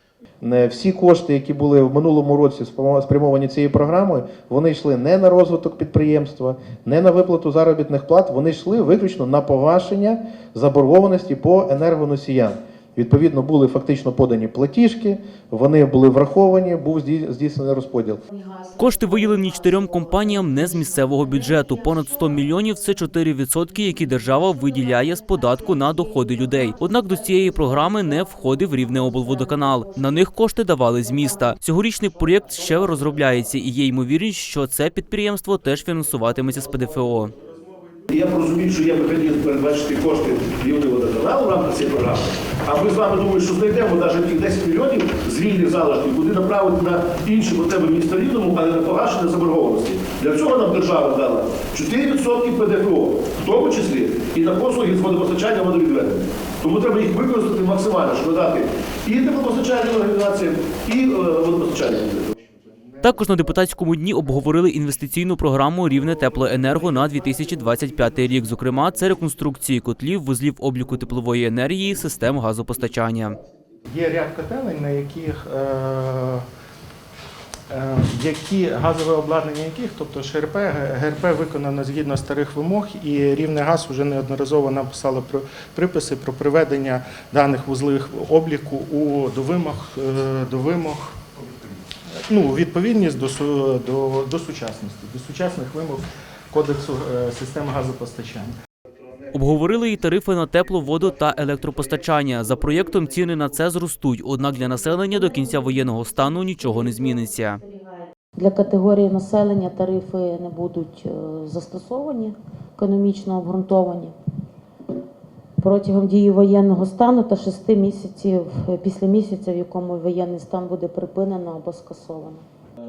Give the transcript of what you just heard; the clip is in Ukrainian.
Не всі кошти, які були в минулому році спрямовані цією програмою, вони йшли не на розвиток підприємства, не на виплату заробітних плат, вони йшли виключно на погашення заборгованості по енергоносіям. Відповідно, були фактично подані платіжки, вони були враховані, був здій- здійснений розподіл. Кошти виділені чотирьом компаніям не з місцевого бюджету. Понад 100 мільйонів це 4%, які держава виділяє з податку на доходи людей. Однак до цієї програми не входив рівне облводоканал. На них кошти давали з міста. Цьогорічний проєкт ще розробляється, і є ймовірність, що це підприємство теж фінансуватиметься з ПДФО. Я розумію, що є механізм передбачити кошти рівневого водоканалу в рамках цієї програми. А ми з вами думаю, що знайдемо навіть тих 10 мільйонів з вільних залишків, куди направити на інші потреби міста рівному, а не на погашення заборгованості. Для цього нам держава дала 4% ПДФО, в тому числі і на послуги з водопостачання водовідведення. Тому треба їх використати максимально, щоб дати і теплопостачальним організаціям, і е, водопостачальним. Також на депутатському дні обговорили інвестиційну програму Рівне теплоенерго на 2025 рік. Зокрема, це реконструкції котлів, вузлів обліку теплової енергії, систем газопостачання. Є ряд котелень, на яких е, е, які газове обладнання яких, тобто ШРП, ГРП виконано згідно старих вимог, і рівне газ вже неодноразово нам писало про приписи про приведення даних вузлів обліку у до вимог е, до вимог. Ну, відповідність до, до, до сучасності, до сучасних вимог кодексу е, систем газопостачання. Обговорили і тарифи на тепло, воду та електропостачання. За проєктом ціни на це зростуть, однак для населення до кінця воєнного стану нічого не зміниться. Для категорії населення тарифи не будуть е, застосовані, економічно обґрунтовані. Протягом дії воєнного стану та шести місяців е, після місяця, в якому воєнний стан буде припинено або скасовано.